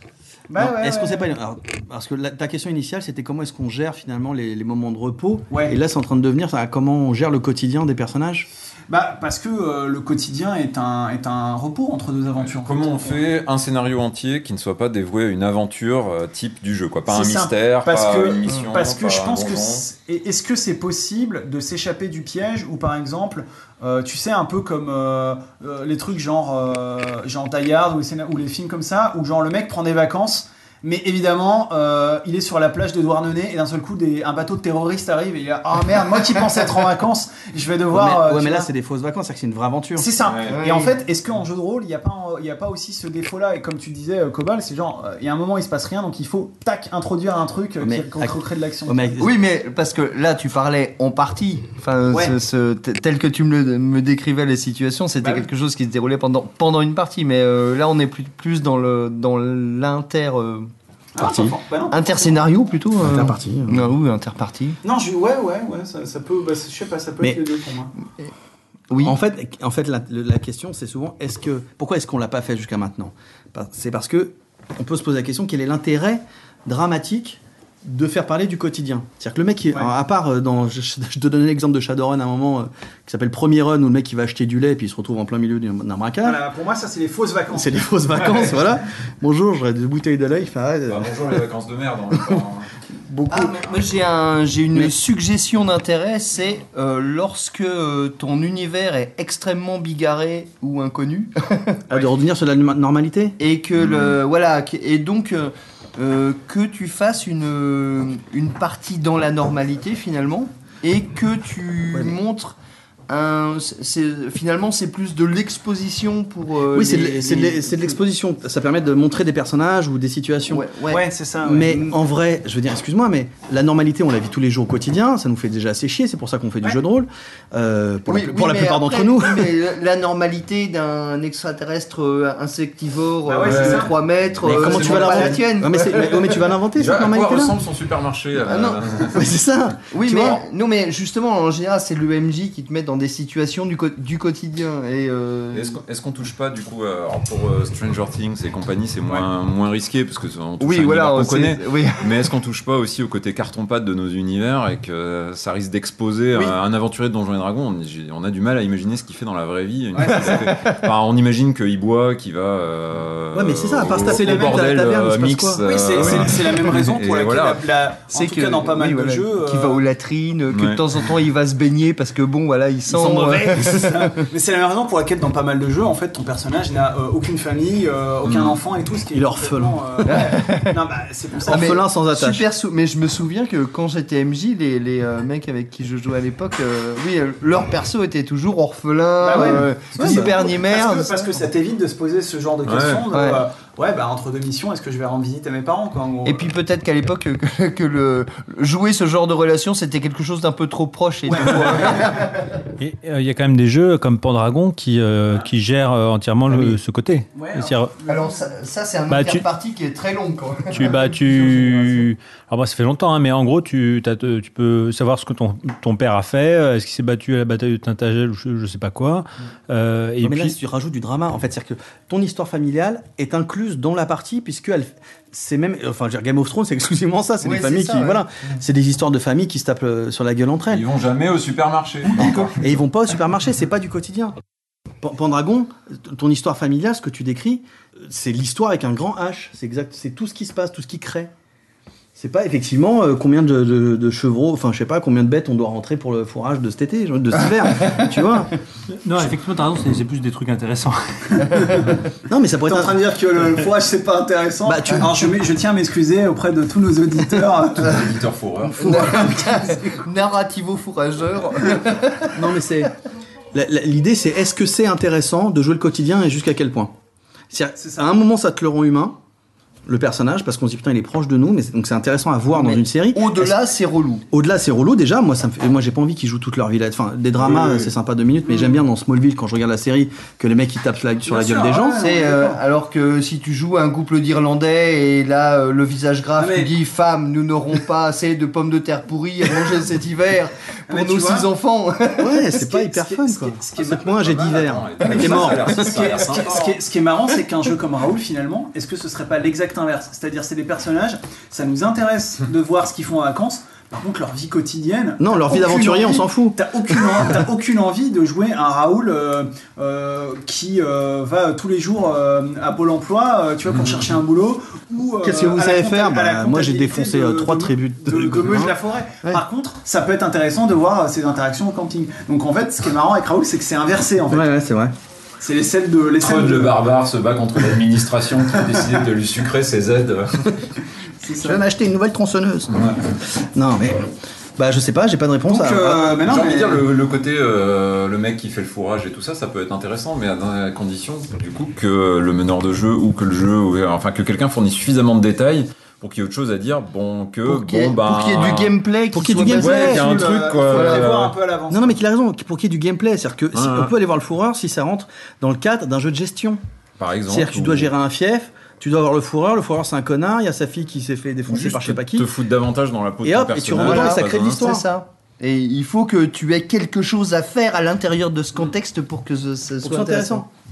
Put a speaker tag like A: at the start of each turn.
A: Bah ouais,
B: est-ce qu'on
A: ouais.
B: sait pas alors, Parce que la- ta question initiale, c'était comment est-ce qu'on gère finalement les, les moments de repos?
A: Ouais.
B: Et là, c'est en train de devenir ça, comment on gère le quotidien des personnages?
A: Bah parce que euh, le quotidien est un est un repos entre deux aventures.
C: Comment on fait un scénario entier qui ne soit pas dévoué à une aventure euh, type du jeu, quoi? Pas un
A: ça.
C: mystère,
A: parce
C: pas
A: que
C: une mission,
A: parce que
C: pas
A: je pense que est-ce que c'est possible de s'échapper du piège ou par exemple euh, tu sais un peu comme euh, euh, les trucs genre genre Die Hard ou les, ou les films comme ça où genre le mec prend des vacances mais évidemment euh, il est sur la plage de Douarnenez et d'un seul coup des, un bateau de terroristes arrive et il a ah merde moi qui pensais être en vacances je vais devoir
B: ouais, mais,
A: euh,
B: ouais,
A: tu
B: mais là, c'est des fausses vacances, c'est-à-dire que c'est une vraie aventure.
A: C'est ça.
C: Ouais.
A: Et en fait, est-ce qu'en jeu de rôle, il n'y a, pas un- il y a pas aussi ce défaut-là? Et comme tu disais, euh, Cobal, c'est genre, euh, il y a un moment, il se passe rien, donc il faut, tac, introduire un truc
B: Mais
A: qui, recrée de l'action.
D: Oui, mais parce que là, tu parlais en partie. Enfin,
A: Ouais.
D: ce- ce- t- tel que tu me, le- me décrivais les situations, c'était
A: Bah oui.
D: quelque chose qui se déroulait pendant, pendant une partie. Mais euh, là, on est plus, plus dans le dans l'inter. euh,
E: Parti.
A: Ah, bah non.
D: Interscénario plutôt euh,
E: Interparti.
D: Non, oui, interparti.
A: Non, je, ouais, ouais, ouais, ça, ça peut, bah, je sais pas, ça peut
B: Mais-
A: être les deux pour moi.
D: Oui.
B: En fait, en fait la, la question, c'est souvent est-ce que pourquoi est-ce qu'on l'a pas fait jusqu'à maintenant? C'est parce que on peut se poser la question quel est l'intérêt dramatique de faire parler du quotidien. C'est-à-dire que le mec, il-
A: Ouais.
B: à part euh, dans, je, je te donnais l'exemple de Shadowrun à un moment euh, qui s'appelle Premier Run où le mec il va acheter du lait et puis il se retrouve en plein milieu d'un braquage.
A: Voilà, pour moi, ça, c'est les fausses vacances.
B: C'est les fausses vacances, voilà. Bonjour, j'aurais des bouteilles de lait. Il fait ah, euh,
C: Bah, bonjour les vacances de merde. en même temps, hein.
B: beaucoup.
D: Ah, mais moi j'ai un, j'ai une
B: Mais-
D: suggestion d'intérêt, c'est euh, lorsque euh, ton univers est extrêmement bigarré ou inconnu
B: Ah, de revenir sur la normalité?
D: et que le voilà que- et donc euh, que tu fasses une une partie dans la normalité finalement et que tu
B: Ouais, mais-
D: montres un c'est finalement c'est plus de l'exposition pour euh,
B: Oui, c'est de l'exposition. Ça permet de montrer des personnages ou des situations.
D: ouais, ouais.
A: Ouais, c'est ça. ouais.
B: Mais en vrai, je veux dire, excuse-moi, mais la normalité, on la vit tous les jours au quotidien, ça nous fait déjà assez chier, c'est pour ça qu'on fait du
A: Ouais.
B: jeu de rôle, euh, pour,
D: Oui,
B: la,
D: oui,
B: pour la
D: mais
B: plupart d'entre nous.
D: oui, mais la normalité d'un extraterrestre euh, insectivore
A: Bah ouais,
D: euh,
A: c'est
D: de
A: ça.
D: 3 mètres,
B: Mais
D: euh,
B: comment
D: c'est
B: tu vas
D: pas la
B: l'inventer
D: tienne.
B: Mais, mais- ouais, mais tu vas l'inventer cette
C: à quoi ressemble son supermarché euh,
D: Ah non.
B: Mais c'est ça
D: Oui, mais, non, mais justement, en général, c'est le MJ qui te met dans des situations du, co- du quotidien. Et, euh,
C: Est-ce qu'on qu'on touche pas du coup euh, alors pour euh, Stranger Things et compagnie c'est moins moins risqué parce que c'est- on
D: oui, voilà, c'est-
C: connaît
D: Oui.
C: mais est-ce qu'on touche pas aussi au côté carton-pâte de nos univers et que ça risque d'exposer
A: Oui.
C: un, aventurier de Donjons et Dragons? On, on a du mal à imaginer ce qu'il fait dans la vraie vie
A: Ouais,
C: Enfin, on imagine qu'il boit qu'il va euh,
B: Ouais, mais c'est ça, à part
C: au,
B: ça, c'est
C: bordel
B: la se passe
C: mix
A: Oui, c'est la même raison pour laquelle
C: voilà.
A: la, la- en
D: C'est
A: tout
D: que
A: cas dans pas mal de jeux,
D: qui va aux latrines, que de temps en temps il va se baigner parce que bon, voilà, il
A: sont mauvais, c'est ça. Mais c'est la même raison pour laquelle dans pas mal de jeux, en fait, ton personnage n'a euh, aucune famille, euh, aucun
C: Mm.
A: enfant et tout, ce qui est
B: Il est orphelin.
A: euh, ouais. non, bah, c'est pour ça.
D: Ah,
B: Orphelin sans attache.
D: Super sou- mais je me souviens que quand j'étais MJ, les, les euh, mecs avec qui je jouais à l'époque, euh, oui, leur perso était toujours orphelin,
A: Bah ouais.
D: ni
A: bah,
D: mère.
A: Parce que, parce que ça t'évite de se poser ce genre de questions. de,
D: Ouais.
A: euh, ouais, bah entre deux missions, est-ce que je vais rendre visite à mes parents quoi, en gros.
D: Et puis peut-être qu'à l'époque, que, que le jouer ce genre de relation, c'était quelque chose d'un peu trop proche. Et
A: Ouais.
D: tout, euh,
F: Euh, il y a quand même des jeux comme Pendragon qui, euh, qui gèrent euh, entièrement le-
A: oui.
F: ce côté.
A: Ouais,
D: Alors ça, ça, c'est un
F: Bah, tu-
D: interpartie qui est très long. Quoi.
F: tu, bah, tu... Alors moi ça fait longtemps, hein, mais en gros tu, tu peux savoir ce que ton, ton père a fait, est-ce qu'il s'est battu à la bataille de Tintagel ou je, je sais pas quoi. Euh, et
B: Non, mais là,
F: puis,
B: tu rajoutes du drama, en fait. C'est-à-dire que ton histoire familiale est incluse dans la partie, puisque elle, c'est même, enfin, Game of Thrones, c'est exclusivement ça. C'est
D: Oui,
B: des familles
D: ça,
B: qui,
D: ouais.
B: voilà, c'est des histoires de familles qui se tapent euh, sur la gueule entre elles.
C: ils vont jamais au supermarché
B: Et ils vont pas au supermarché, c'est pas du quotidien. Pendragon, ton histoire familiale, ce que tu décris, euh, c'est l'histoire avec un grand H. C'est exact, c'est tout ce qui se passe, tout ce qui crée. C'est pas effectivement euh, combien de, de- de chevreaux, enfin je sais pas combien de bêtes on doit rentrer pour le fourrage de cet été, de cet hiver, tu vois.
F: non, effectivement, t'as raison, c'est- c'est plus des trucs intéressants.
B: Non mais ça pourrait
A: T'es en
B: être
A: train de dire que le fourrage c'est pas intéressant.
B: Bah, tu-
A: Alors je, je tiens à m'excuser auprès de tous nos auditeurs.
C: Victor Fourreur
D: Narrativo fourrageur.
B: Non mais c'est la- la- l'idée c'est est-ce que c'est intéressant de jouer le quotidien et jusqu'à quel point? C'est-à-dire,
A: C'est ça.
B: À un moment ça te le rend humain, le personnage, parce qu'on se dit putain il est proche de nous, mais donc c'est intéressant à voir dans une série.
D: Au-delà, c'est relou.
B: Au-delà, c'est relou déjà. Moi, ça me fait... moi, j'ai pas envie qu'ils jouent toute leur vie là. Enfin, des dramas,
A: Oui, oui, oui.
B: c'est sympa deux minutes, mais j'aime bien dans Smallville quand je regarde la série que les mecs ils tapent la- sur la gueule
A: sûr,
B: des gens.
A: ouais.
D: C'est euh, alors que si tu joues un couple d'Irlandais et là euh, le visage grave
A: Ah, mais-
D: tu dis femme nous n'aurons pas assez de pommes de terre pourries à manger cet hiver pour
A: mais
D: nos
A: vois-
D: six enfants.
B: Ouais,
A: Ce
B: c'est pas hyper fun quoi.
A: est- ce qui est-
B: C'est moins un jet d'hiver. Mort.
A: ce qui est marrant, c'est qu'un jeu comme Raoul, finalement, est-ce que ce serait pas l'exact inverse C'est-à-dire, c'est des personnages, ça nous intéresse de voir ce qu'ils font en vacances. Par contre, leur vie quotidienne.
B: Non, leur vie d'aventurier, on s'en fout.
A: T'as aucune, aucune envie de jouer un Raoul euh, euh, qui euh, va tous les jours à Pôle emploi, tu vois, pour chercher un boulot. ou,
B: Qu'est-ce que vous savez faire Bah, Moi, j'ai défoncé
A: de-
B: trois
A: de-
B: tribus
A: de, de Meuse la forêt.
B: Ouais.
A: Par contre, ça peut être intéressant de voir ces interactions au camping. Donc en fait, ce qui est marrant avec Raoul, c'est que c'est inversé en fait.
B: Ouais, ouais, c'est vrai.
A: C'est les scènes de les scènes
C: Trud
A: de
C: le barbare se bat contre l'administration qui a décidé de lui sucrer ses aides.
A: c'est
B: Je vais m'acheter une nouvelle tronçonneuse. Non, mais. Bah, je sais pas, j'ai pas de réponse
A: Donc,
B: à.
A: euh, mais non,
C: J'ai envie
A: mais-
C: de dire le, le côté euh, le mec qui fait le fourrage et tout ça, ça peut être intéressant, mais à la condition du coup que le meneur de jeu ou que le jeu, ou- enfin que quelqu'un fournisse suffisamment de détails pour qu'il y ait autre chose à dire. Bon que
D: pour qu'il y, ait-
C: bon bah
D: pour qu'il y ait du gameplay
B: Pour
D: qui
B: qu'il y ait du gameplay,
C: Ouais, il y a un truc quoi.
A: Prévoir un peu à l'avance.
B: Non, non, mais qu'il a raison, pour qu'il y ait du gameplay. C'est-à-dire que si- on peut aller voir le fourreur si ça rentre dans le cadre d'un jeu de gestion.
C: Par exemple.
B: C'est-à-dire que tu dois gérer un fief, Tu dois avoir le fourreur, le fourreur c'est un connard, il y a sa fille qui s'est fait défoncer par je sais pas qui.
C: te foutre davantage dans la peau de
B: Et
C: ton
B: hop, et tu rentres dedans et ça
C: pas
B: crée de l'histoire.
D: C'est ça. Et il faut que tu aies quelque chose à faire à l'intérieur de ce contexte pour que ce, ce
B: Pour que
D: soit
B: ce soit
D: intéressant.
B: intéressant.